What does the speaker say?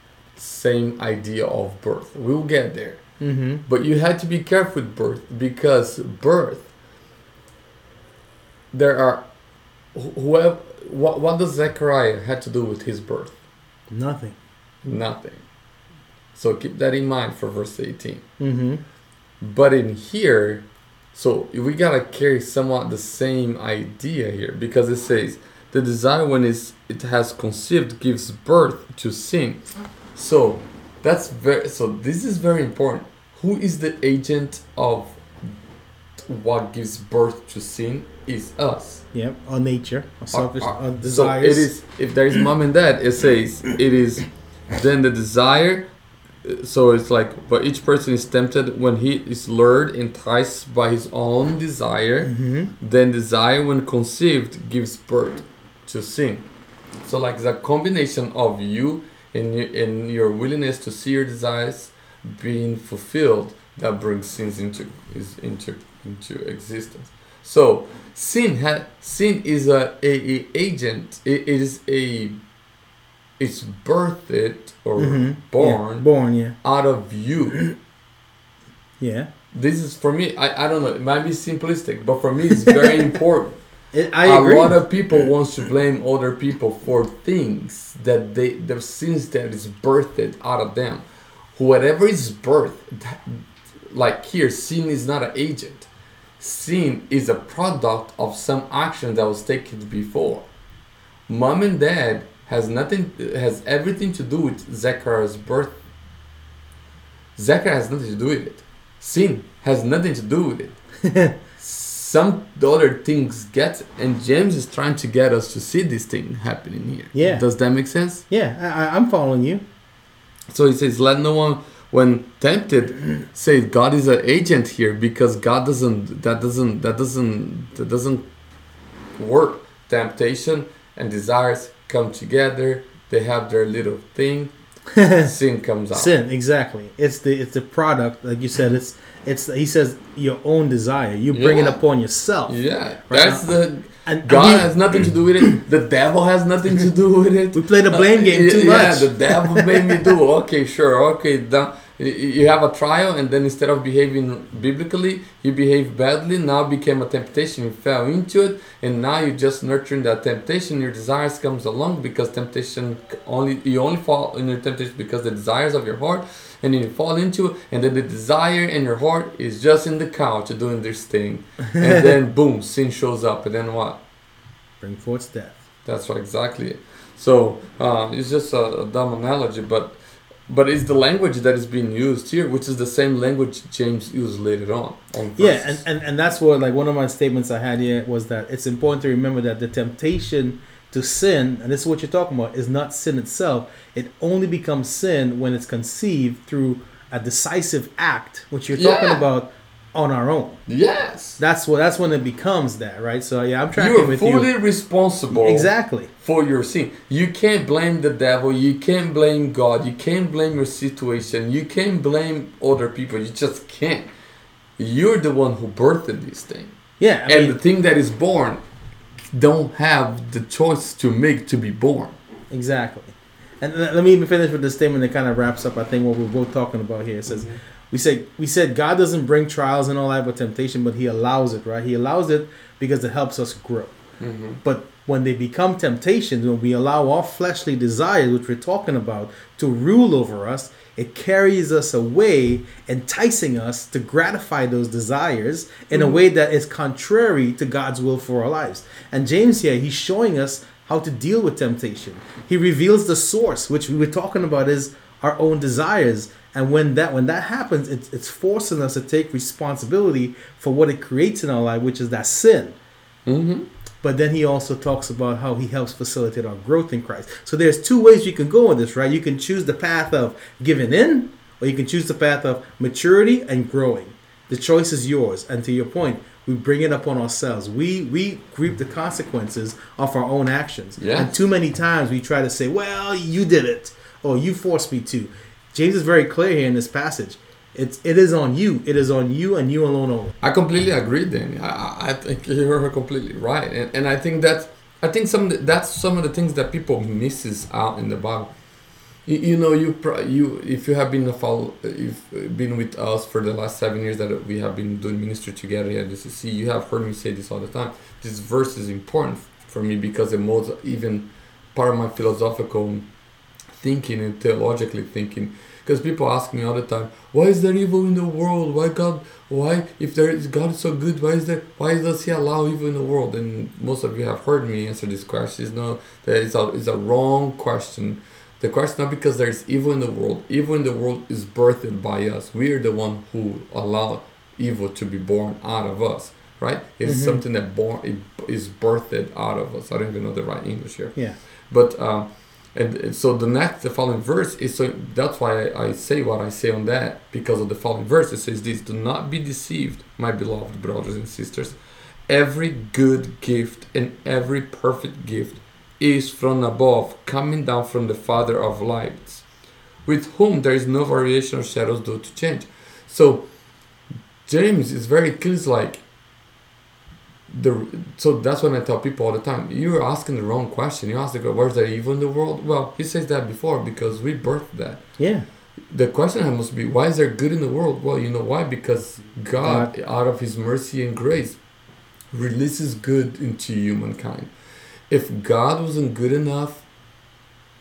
same idea of birth. We'll get there. Mm-hmm. But you had to be careful with birth because birth. There are, whoever. What, what does Zechariah had to do with his birth? Nothing. Nothing. So keep that in mind for verse 18. Mm-hmm. But in here, so we gotta carry somewhat the same idea here because it says the desire when it has conceived gives birth to sin. So that's very so this is very important. Who is the agent of what gives birth to sin is us. Yep. On nature, on selfish, on so it is if there is mom and dad, it says it is then the desire. So it's like, but each person is tempted when he is lured, enticed by his own desire. Mm-hmm. Then desire, when conceived, gives birth to sin. So like the combination of you you, and your willingness to see your desires being fulfilled that brings sins into is into into existence. So sin ha- sin is a, a, a agent. It, it is a it's birthed or Mhm. born Yeah. Born. Yeah. out of you. Yeah. This is for me. I, I don't know. It might be simplistic, but for me, it's very important. It, I a agree. lot of people wants to blame other people for things that they the sins that is birthed out of them. Whatever is birthed, that- like here, sin is not an agent. Sin is a product of some action that was taken before. Mom and dad has nothing has everything to do with Zechariah's birth. Zechariah has nothing to do with it. Sin has nothing to do with it some other things get and James is trying to get us to see this thing happening here. Yeah. Does that make sense? Yeah, I, I- I'm following you. So he says, let no one when tempted say God is an agent here because God doesn't that doesn't that doesn't that doesn't work. Temptation and desires come together, they have their little thing, sin comes out. Sin, exactly. It's the it's the product, like you said. It's it's he says your own desire. You bring it upon yourself. Yeah. Right That's now- the And God we- has nothing to do with it. The devil has nothing to do with it. We play the blame uh, game too much. yeah, much. the devil made me do. Okay, sure. Okay, y- you have a trial, and then instead of behaving biblically, you behave badly. Now became a temptation. You fell into it, and now you're just nurturing that temptation. Your desires comes along because temptation only you only fall in your temptation because the desires of your heart, and then you fall into it, and then the desire in your heart is just in the couch doing this thing, and then boom, sin shows up, and then what? Bring forth death. That's right, exactly. So uh, it's just a, a dumb analogy, but but it's the language that is being used here, which is the same language James used later on. on Yeah, and, and, and that's what like one of my statements I had here was that it's important to remember that the temptation to sin, and this is what you're talking about, is not sin itself. It only becomes sin when it's conceived through a decisive act, which you're talking about on our own. yes, That's what that's when it becomes that, right? So yeah, I'm tracking you are with fully you. responsible Exactly. for your sin. You can't blame the devil. You can't blame God. You can't blame your situation. You can't blame other people. You just can't. You're the one who birthed this thing. Yeah, I and mean, the thing that is born don't have the choice to make to be born. Exactly. And let me even finish with this statement that kind of wraps up, I think, what we're both talking about here. It says, mm-hmm. We say we said God doesn't bring trials and all that but temptation, but He allows it, right? He allows it because it helps us grow. Mm-hmm. But when they become temptations, when we allow our fleshly desires, which we're talking about, to rule over us, it carries us away, enticing us to gratify those desires in a mm-hmm. way that is contrary to God's will for our lives. And James here, he's showing us how to deal with temptation. He reveals the source, which we were talking about is our own desires. And when that when that happens, it's, it's forcing us to take responsibility for what it creates in our life, which is that sin. Mm-hmm. But then he also talks about how he helps facilitate our growth in Christ. So there's two ways you can go in this, right? You can choose the path of giving in, or you can choose the path of maturity and growing. The choice is yours. And to your point, we bring it upon ourselves. We we reap the consequences of our own actions. Yeah. And too many times we try to say, "Well, you did it," or "You forced me to." James is very clear here in this passage. It's it is on you. It is on you and you alone. Only. I completely agree, Danny. I, I- think you're completely right, and, and I think that I think some the, that's some of the things that people misses out in the Bible. You, you know, you you if you have been a follow, if been with us for the last seven years that we have been doing ministry together at DCC, you have heard me say this all the time. This verse is important for me because it molds even part of my philosophical thinking and theologically thinking. Because people ask me all the time, why is there evil in the world? Why God? Why if there is God is so good? Why is there? Why does He allow evil in the world? And most of you have heard me answer this question. It's No, that is a is a wrong question. The question not because there is evil in the world. Evil in the world is birthed by us. We are the one who allow evil to be born out of us. Right? It's Mhm. something that born it is birthed out of us. I don't even know the right English here. Yeah. But um, and, so the next, the following verse is so that's why I, say what I say on that because of the following verse. It says this: "Do not be deceived, my beloved brothers and sisters. Every good gift and every perfect gift is from above, coming down from the Father of lights, with whom there is no variation or shadows due to change." So James is very clear. Like the so that's when I tell people all the time. You're asking the wrong question. You ask the God, "Where's there evil in the world?" Well, he says that before because we birthed that. Yeah. The question must be, why is there good in the world? Well, you know why? Because God, out of His mercy and grace, releases good into humankind. If God wasn't good enough,